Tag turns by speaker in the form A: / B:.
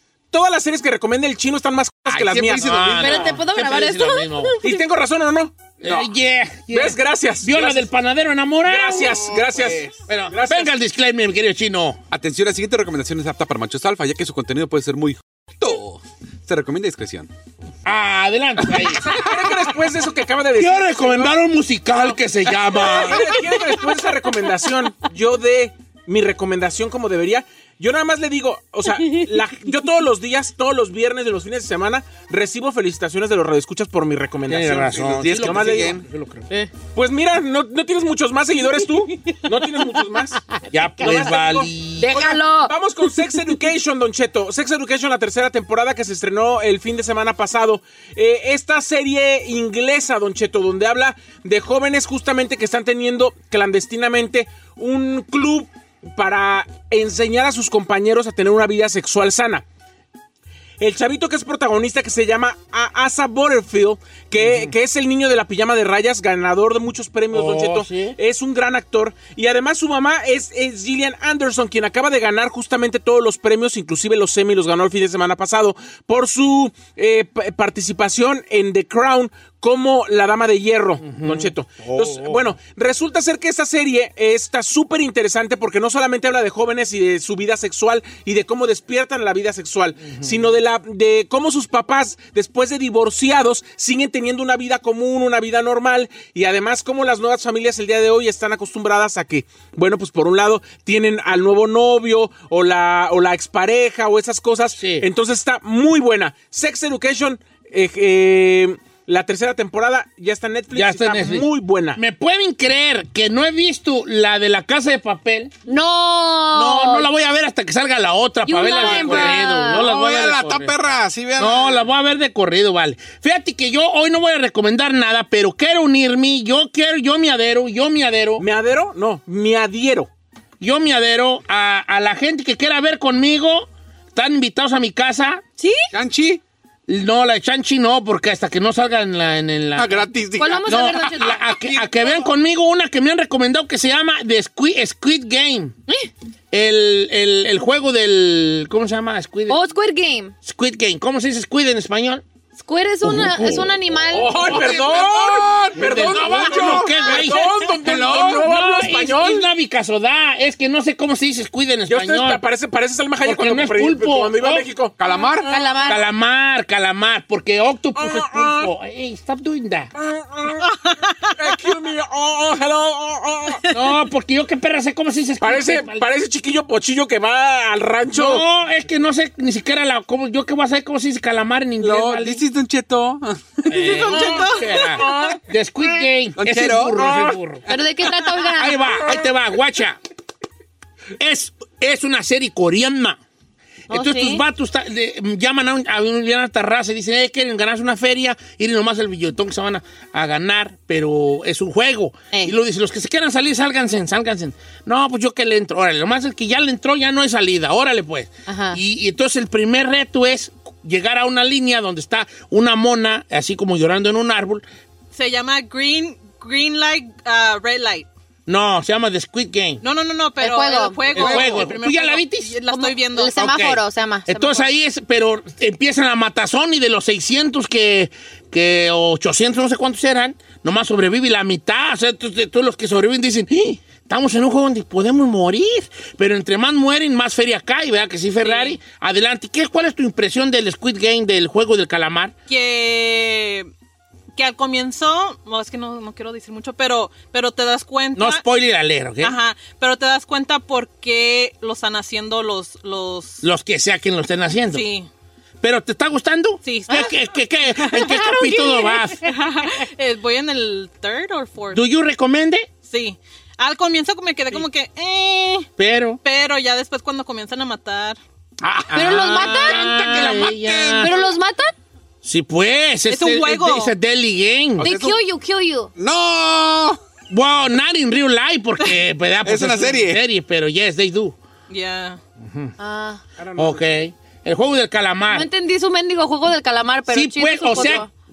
A: Todas las series que recomienda el chino están más jodidas que las
B: siempre
A: mías.
B: dice lo mismo.
C: Pero te puedo
D: siempre
C: grabar
D: dice lo
C: esto.
D: mismo.
A: ¿Y tengo razón o no?
D: Eh, yeah, yeah.
A: ¿Ves? Gracias.
D: Viola
A: Gracias.
D: del panadero enamorado. Pues.
A: Gracias, gracias.
D: Bueno,
A: Gracias.
D: venga el disclaimer, mi querido chino.
B: Atención, la siguiente recomendación es apta para machos alfa, ya que su contenido puede ser muy joto. Se recomienda discreción.
D: Adelante. ahí.
A: ¿Cree que después de eso que acaba de decir?
D: Quiero recomendar un musical que se llama.
A: ¿Quiere- quiere que después de esa recomendación yo dé mi recomendación como debería? Yo nada más le digo, o sea, la- yo todos los días, todos los viernes de los fines de semana, recibo felicitaciones de los radioescuchas por mi recomendación.
B: Los diez
A: Sí, lo
B: que
A: más
B: te
A: le digo.
B: siguen.
A: Pues mira, no, no tienes muchos más seguidores tú. No tienes muchos más.
D: Ya
A: Nomás
D: pues,
A: te digo,
D: Vali.
C: Déjalo.
A: Vamos con Sex Education, Don Cheto. Sex Education, la tercera temporada que se estrenó el fin de semana pasado. Eh, esta serie inglesa, Don Cheto, donde habla de jóvenes justamente que están teniendo clandestinamente un club para enseñar a sus compañeros a tener una vida sexual sana. El chavito que es protagonista, que se llama A- Asa Butterfield, que, que es el niño de la pijama de rayas, ganador de muchos premios, Don
D: Oh,
A: Cheto.
D: ¿sí?
A: Es un gran actor. Y además su mamá es, es Gillian Anderson, quien acaba de ganar justamente todos los premios, inclusive los semi los ganó el fin de semana pasado, por su eh, pa- participación en The Crown como la dama de hierro, Don Cheto. Entonces, bueno, resulta ser que esta serie eh, está súper interesante porque no solamente habla de jóvenes y de su vida sexual y de cómo despiertan la vida sexual, sino de la de cómo sus papás después de divorciados siguen teniendo una vida común, una vida normal y además cómo las nuevas familias el día de hoy están acostumbradas a que, bueno, pues por un lado tienen al nuevo novio o la o la expareja o esas cosas.
D: Sí.
A: Entonces está muy buena. Sex Education eh, eh, la tercera temporada ya está en Netflix,
D: Ya está en Netflix.
A: muy buena.
D: ¿Me pueden creer que no he visto la de la casa de papel?
C: No.
D: No, no la voy a ver hasta que salga la otra
C: You
D: para verla de
C: lying,
D: corrido.
C: bro.
D: No la
B: No,
D: voy a ver.
B: véanla, está perra, sí, véanla.
D: No, la voy a ver de corrido, vale. Fíjate que yo hoy no voy a recomendar nada, pero quiero unirme. Yo quiero, yo me adero, yo me adero,
A: ¿Me adero? No, me adhiero.
D: yo me adero a, a la gente que quiera ver conmigo. Están invitados a mi casa.
C: ¿Sí?
B: Chanchi.
D: No, la de Chanchi no, porque hasta que no salga en la. En, en la
B: Ah, gratis. dije.
C: ¿Cuál Pues vamos
D: No,
C: a ver, Don Cheto?
D: la- a, que, a que vean conmigo una que me han recomendado que se llama The Squid, Squid Game. El, el- el juego del. ¿Cómo se llama? Squid,
C: Oh, Squid Game.
D: Squid Game. ¿Cómo se dice Squid en español?
C: Squid es, una, es un animal.
A: ¡Ay, Oh, perdón! ¡Perdón,
D: no,
A: mucho!
D: no, ¿qué, güey?
A: ¡Perdón, don
D: No,
A: Pelón! ¡No hablo
D: es- Es,
A: español!
D: la bicasodá. Es que no sé cómo se dice Squid en
A: Yo usted
D: español.
A: parece, parece Salma Hayek
D: Porque
A: cuando,
D: no es
A: pre-
D: pulpo.
A: cuando iba a
D: Oh.
A: México.
B: Calamar.
C: Ah, Calamar.
D: Calamar, calamar, porque octopus
A: Ah,
D: es pulpo. Ey, stop doing that.
A: Excuse ah. me, oh, oh, hello, oh, oh.
D: No, porque yo qué perra sé cómo se dice Squid
A: Parece,
D: Game.
A: parece chiquillo pochillo que va al rancho.
D: No, es que no sé ni siquiera la. cómo- yo qué voy a saber cómo se dice calamar en inglés.
B: No,
D: ¿vale?
B: this is Don Cheto.
D: Eh, ¿qué era? The Squid Game.
B: Don
D: Ese
B: Chero.
D: burro, ese burro.
C: ¿Pero de qué trata, oiga?
D: Ahí va, ahí te va, guacha. Es, es una serie coreana. Entonces
C: Oh, ¿sí?
D: tus vatos ta- le- mm, llaman a, un, a un- a una terraza y dicen, eh, quieren ganarse una feria y nomás el billetón que se van a, a ganar, pero es un juego.
C: Eh.
D: Y luego dicen, los que se quieran salir, sálganse, sálganse. No, pues yo que le entro. Órale, nomás el que ya le entró ya no hay salida. Órale, pues.
C: Ajá.
D: Y, y entonces el primer reto es llegar a una línea donde está una mona, así como llorando en un árbol.
E: Se llama Green, green Light, ah, Red Light.
D: No, se llama The Squid Game.
E: No, no, no, no,
C: El
E: pero
C: juego.
E: el juego.
D: El juego.
E: primer
D: ¿Tú ya la
E: juego.
D: viste?
E: La estoy viendo.
C: El semáforo se llama.
D: Entonces ahí es, pero empiezan la matazón y de los 600 que, que 800, no sé cuántos eran, nomás sobrevive la mitad. O sea, tú- tú- todos los que sobreviven dicen, "Ih, estamos en un juego donde podemos morir. Pero entre más mueren, más feria cae, ¿verdad? Que sí, Ferrari. Adelante. ¿Qué, ¿Cuál es tu impresión del Squid Game, del juego del calamar?
E: que que al comienzo, no, es que no, no quiero decir mucho, pero pero te das cuenta.
D: No spoiler alert, ¿ok?
E: Ajá, pero te das cuenta por qué lo están haciendo los los
D: Los que sea quien lo estén haciendo.
E: Sí.
D: ¿Pero te está gustando?
E: Sí.
D: ¿Qué, qué- qué- en qué capítulo vas?
E: Eh, Voy en el third or fourth.
D: ¿Do you recommend it?
E: Sí. Al comienzo me quedé como que eh,
D: Pero.
E: pero ya después cuando comienzan a matar.
C: ¿Pero los
D: Ah,
C: matan? ¿Pero los matan?
D: Sí, pues.
C: Es un juego.
D: Es a daily game.
C: They kill you, kill you.
D: ¡No! Wow, not in real life, porque... ¿verdad? Pues,
B: Es una serie.
D: pero yes, they do.
E: Ya.
C: Ah.
D: Ok. El juego del
C: No
D: calamar.
C: entendí su mendigo juego del calamar, pero
D: Sí,
C: chido
D: pues,
C: su
D: o sea,
C: juego.